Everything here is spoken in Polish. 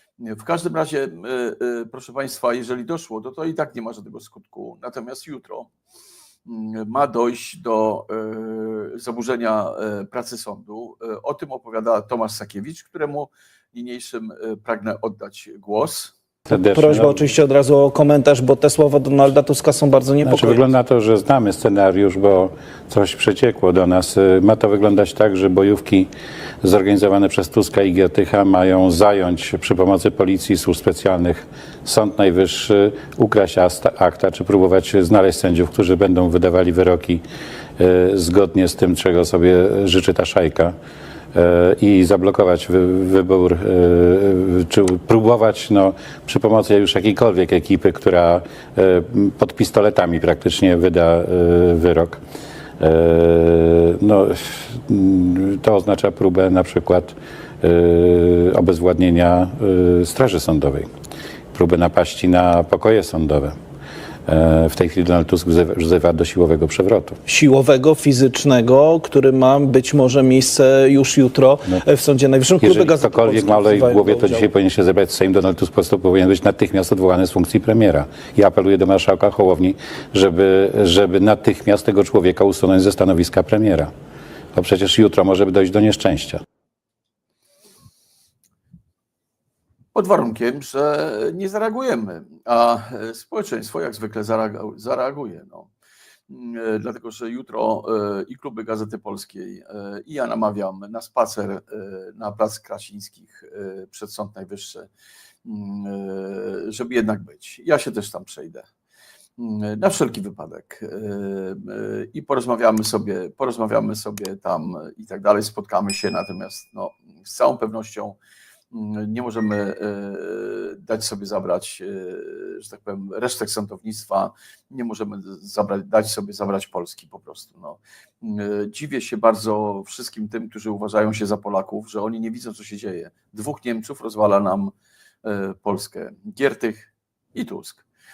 W każdym razie, proszę Państwa, jeżeli doszło, to to i tak nie ma żadnego skutku. Natomiast jutro ma dojść do e, zaburzenia e, pracy sądu. E, o tym opowiada Tomasz Sakiewicz, któremu niniejszym pragnę oddać głos. Serdecznie. Prośba oczywiście od razu o komentarz, bo te słowa Donalda Tuska są bardzo Znaczy, niepokojące. wygląda na to, że znamy scenariusz, bo coś przeciekło do nas. Y, Ma to wyglądać tak, że bojówki zorganizowane przez Tuska i Giertycha mają zająć przy pomocy policji, służb specjalnych Sąd Najwyższy, ukraść akta, czy próbować znaleźć sędziów, którzy będą wydawali wyroki y, zgodnie z tym, czego sobie życzy ta szajka. E, i zablokować wy, wybór, e, czy próbować no, przy pomocy już jakiejkolwiek ekipy, która e, pod pistoletami praktycznie wyda wyrok. No, to oznacza próbę na przykład obezwładnienia Straży Sądowej, próbę napaści na pokoje sądowe. E, W tej chwili Donald Tusk wzywa- do siłowego przewrotu. Siłowego, fizycznego, który ma być może miejsce już jutro e, w Sądzie Najwyższym. Kluby Jeżeli Gazety ktokolwiek ma w głowie, to dzisiaj powinien się zebrać Sejm. Donald Tusk po prostu powinien być natychmiast odwołany z funkcji premiera. Ja apeluję do marszałka Hołowni, żeby, żeby natychmiast tego człowieka usunąć ze stanowiska premiera. Bo przecież jutro może dojść do nieszczęścia. Pod warunkiem, że nie zareagujemy, a społeczeństwo jak zwykle zareagu- zareaguje. No. E, Dlatego, że jutro e, i kluby Gazety Polskiej, e, i ja namawiam na spacer e, na Plac Krasińskich e, przed Sąd Najwyższy, mm, e, żeby jednak być. Ja się też tam przejdę. Mm, Na wszelki wypadek. E, e, I porozmawiamy sobie, porozmawiamy sobie tam i tak dalej, spotkamy się, natomiast no, z całą pewnością mm, nie możemy e, dać sobie zabrać, e, że tak powiem, resztek sądownictwa, nie możemy zabrać, dać sobie zabrać Polski po prostu. No. E, Dziwię się bardzo wszystkim tym, którzy uważają się za Polaków, że oni nie widzą, co się dzieje. Dwóch Niemców rozwala nam Polskę. Giertych i Tusk.